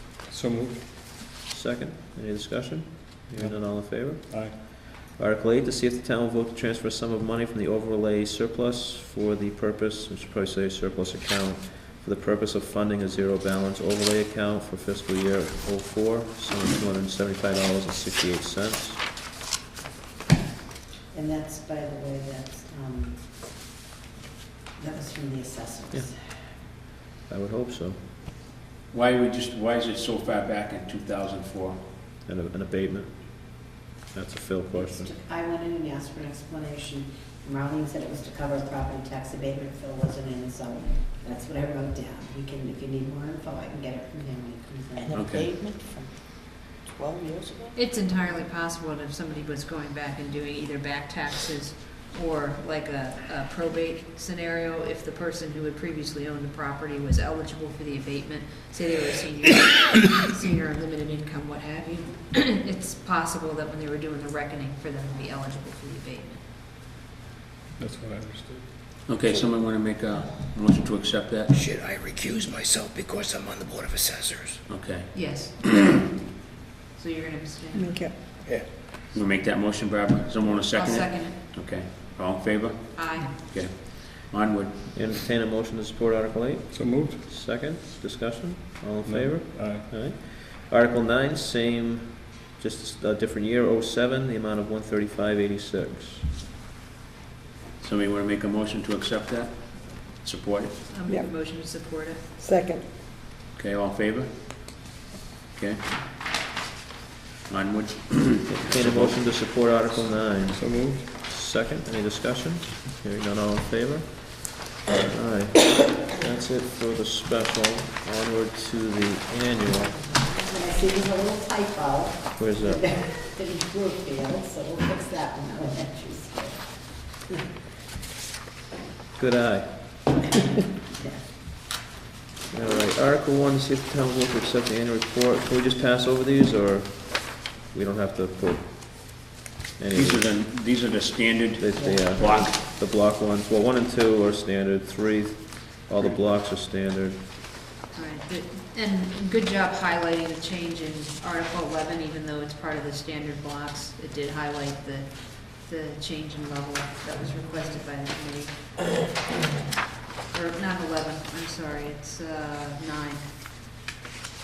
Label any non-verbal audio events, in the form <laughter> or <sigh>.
So moved. Second, any discussion? Hearing none, all in favor? Aye. Article eight, to see if the town will vote to transfer a sum of money from the overlay surplus for the purpose, we should probably say surplus account, for the purpose of funding a zero balance overlay account for fiscal year oh four, sum of two hundred and seventy-five dollars and sixty-eight cents. And that's, by the way, that's, um, that was from the assessors. I would hope so, Why we just, why is it so far back in 2004? and a- an abatement. That's a Phil question. I went in and asked for an explanation. Marlene said it was to cover property tax abatement, Phil wasn't in, so that's what I wrote down. We can, if you need more info, I can get it from him when he comes An in. Okay. abatement from 12 years ago? It's entirely possible that if somebody was going back and doing either back taxes or like a, a probate scenario, if the person who had previously owned the property was eligible for the abatement, say they were a senior, senior or limited income, what have you, <clears throat> it's possible that when they were doing the reckoning for them to be eligible for the abatement. That's what I understood. Okay, someone want to make a motion to accept that? Should I recuse myself because I'm on the Board of Assessors? Okay, Yes. So you're gonna abstain? Make it. Yeah. we make that motion, Barbara? Someone want to I'll second it? second it. Okay, all in favor? Aye. Okay, onward. Entertain a motion to support Article eight. So moved. Second, discussion, all in favor? Aye. Alright. Article nine, same, just a different year, oh seven, the amount of one thirty-five eighty-six. Somebody want to make a motion to accept that? Support it? I'll make a Yep. motion to support it. Second. Okay, all in favor? Okay. Onward. Entertain a motion to support Article nine. So moved. Second, any discussion? Hearing none, all in favor? Alright, that's it for the special, onward to the annual, And I see there's a little typo, <laughs> where's that that? didn't prove Phil, so we'll fix that one, I'll let you see. Good eye. Yeah. Alright, Article one, to see if the town will vote to accept the annual report, can we just pass over these, or we don't have to put any of These are these? the, these are the standard They- they, uh, block. The block ones, well, one and two are standard, three, all the blocks are standard. Right, good. and good job highlighting the change in Article 11, even though it's part of the standard blocks. It did highlight the, the change in level that was requested by the committee. Or not 11, I'm sorry, it's uh, 9.